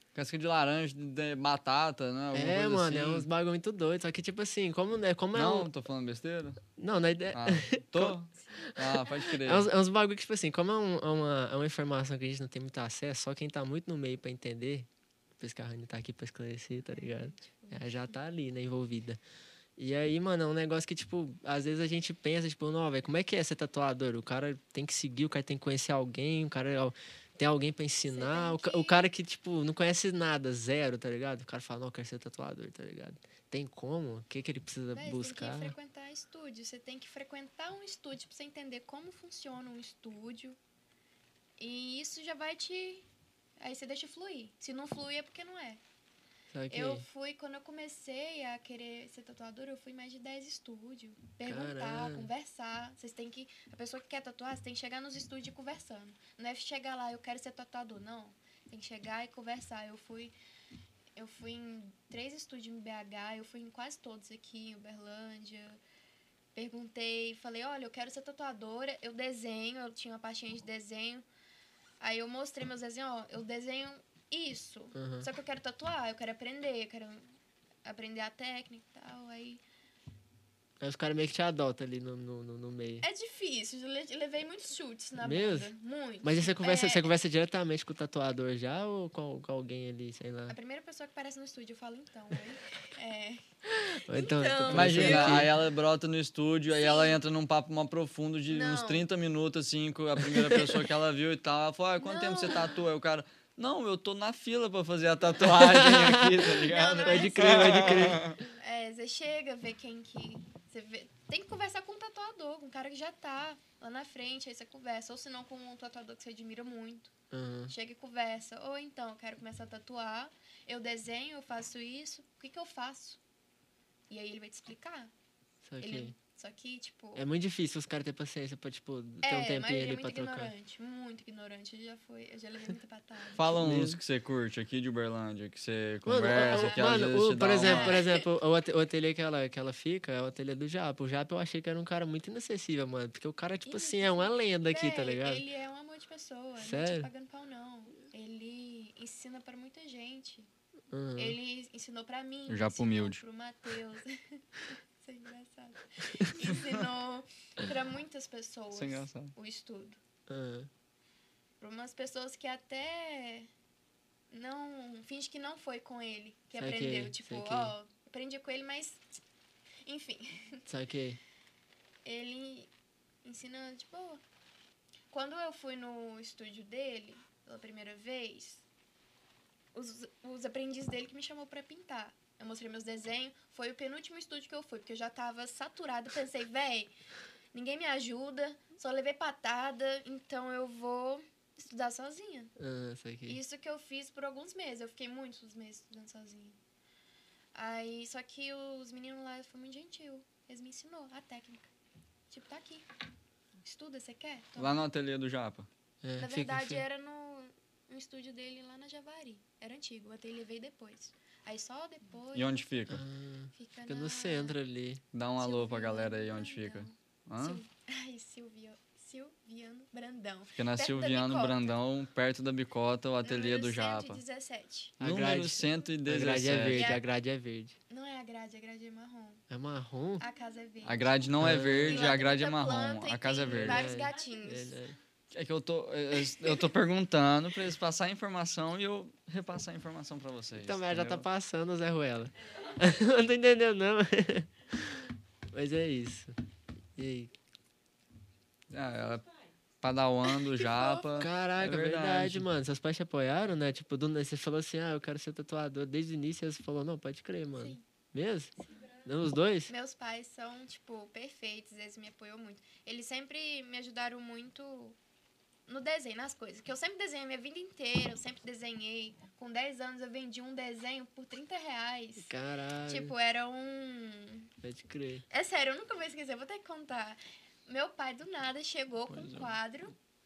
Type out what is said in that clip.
Casca de laranja, de- de batata, né? Alguma é, coisa mano, assim. é uns bagulho muito doido. Só que, tipo assim, como, né, como é Não, um. tô falando besteira? Não, na ideia. Ah, tô? Ah, pode crer. É uns, é uns bagulho que, tipo assim, como é, um- é uma, é uma informação que a gente não tem muito acesso, só quem tá muito no meio pra entender, por isso que a Rani tá aqui pra esclarecer, tá ligado? Ela já tá ali, né, envolvida. E aí, mano, é um negócio que, tipo, às vezes a gente pensa, tipo, não, velho, como é que é ser tatuador? O cara tem que seguir, o cara tem que conhecer alguém, o cara é al- tem alguém pra ensinar. tem O, ca- que- o cara que, tipo, não conhece nada, zero, tá ligado? O cara fala, não, eu quero ser tatuador, tá ligado? Tem como? O que, que ele precisa Mas buscar? tem que frequentar estúdio. Você tem que frequentar um estúdio pra você entender como funciona um estúdio. E isso já vai te. Aí você deixa fluir. Se não fluir é porque não é. Só que- Eu fui, quando eu comecei a querer ser tatuadora, eu fui em mais de 10 estúdios. Perguntar, Caralho. conversar. Vocês têm que. A pessoa que quer tatuar, você tem que chegar nos estúdios e ir conversando. Não é chegar lá, eu quero ser tatuador, não. Tem que chegar e conversar. Eu fui. Eu fui em três estúdios em BH, eu fui em quase todos aqui, em Uberlândia. Perguntei, falei, olha, eu quero ser tatuadora, eu desenho, eu tinha uma pastinha de desenho. Aí eu mostrei meus desenhos, ó, eu desenho isso. Aham. Só que eu quero tatuar, eu quero aprender, eu quero aprender a técnica e tal. Aí Aí os caras meio que te adotam ali no, no, no, no meio. é difícil, eu le- levei muitos chutes na Mesmo? bunda, muito. Mas aí você conversa, É. você conversa diretamente com o tatuador já ou com, com alguém ali, sei lá? A primeira pessoa que aparece no estúdio, eu falo então, oi. É, Ou Então, eu tô Então, pensando Imagina, aqui. aí ela brota no estúdio, aí ela entra num papo mais profundo de uns Não. 30 minutos, assim, com a primeira pessoa que ela viu e tal. Ela falou, ah, quanto tempo você Não. tatua? Aí o cara, não, eu tô na fila pra fazer a tatuagem aqui, tá ligado? não é Pode crer, assim. pode crer. é, você chega, vê quem que. Você vê- Tem que conversar com um tatuador, com um cara que já tá lá na frente, aí você conversa. Ou se não, com um tatuador que você admira muito. Aham. Chega e conversa. Ou então, eu quero começar a tatuar, eu desenho, eu faço isso, o que, que eu faço? E aí ele vai te explicar. Só que Ele, é só que, tipo. É muito difícil os caras terem paciência pra, tipo, ter um é, mas tempinho ele é ali muito pra trocar. ignorante, muito ignorante. Eu já fui, eu já levei muita patada. Fala Mesmo. uns que você curte aqui de Uberlândia, que você Mano, conversa, o- que é um o- às mano, vezes te o, por, dá exemplo, uma... por exemplo, o ate- o ateliê que ela, que ela fica é o ateliê do Japa. O Japa eu achei que era um cara muito inacessível, mano. Porque o cara, tipo assim, é uma lenda aqui, tá Véi, ligado? Ele é um amor de pessoa, ele não Sério? tá pagando pau, não. Ele ensina pra muita gente. Aham. Ele ensinou pra mim. Eu já pro ensinou humilde. Pro Matheus. Isso é engraçado. Ensinou pra muitas pessoas Isso é engraçado. o estudo. Aham. Pra umas pessoas que até não. finge que não foi com ele que Saquei, aprendeu. Tipo, saquei. ó, aprendi com ele, mas. Enfim. Só que. ele ensina de boa. Quando eu fui no estúdio dele pela primeira vez, os, os aprendizes dele que me chamou pra pintar. Eu mostrei meus desenhos, foi o penúltimo estúdio que eu fui, porque eu já tava saturada, pensei, véi, ninguém me ajuda, só levei patada, então eu vou estudar sozinha. ah, só que. Isso que eu fiz por alguns meses. Eu fiquei muitos meses estudando sozinha. Aí, só que os meninos lá foram muito gentil. Eles me ensinou a técnica. Tipo, tá aqui. Estuda, você quer? Toma. Lá no ateliê do Japa. É, Na fica- verdade, fica- era no, no estúdio dele lá na Javari. Era antigo, o ateliê veio depois. Aí só depois... E onde fica? Ah, Fica, fica na- no centro ali. Dá um alô pra Silviano galera aí onde Brandão. fica. Hã? Sil- Ai, Silvio... Silviano Brandão. Fica na Perto da Silviano Bicota. Brandão, perto da Bicota, o ateliê do Japa. 117. A Número grade- A grade é 117. verde, É. a grade é verde. Não é a grade, a grade é marrom. É marrom? A casa é verde. A grade não é Ah. E verde, lá a tem grade é muita marrom, planta e a casa é tem verde. Vários É. gatinhos. Verdade. É que eu tô, eu, eu tô perguntando pra eles passarem a informação e eu repassar a informação pra vocês. Então, mas já tá entendeu? passando, Zé Ruela. não tô entendendo, não. Mas é isso. E aí? Ah, ela é padawan do Japa. Caraca, É verdade. verdade. mano. Seus pais te apoiaram, né? Tipo, do, você falou assim, ah, eu quero ser tatuador. Desde o início, você falou, não, pode crer, mano. Sim. Mesmo? Não, os dois? Meus pais são, tipo, perfeitos, eles me apoiam muito. Eles sempre me ajudaram muito no desenho, nas coisas. Que eu sempre desenhei a minha vida inteira, eu sempre desenhei. Com 10 anos eu vendi um desenho por 30 reais. Caralho. Tipo, era um. Pode crer. É sério, eu nunca vou esquecer, eu vou ter que contar. Meu pai do nada chegou com Pois um é. quadro.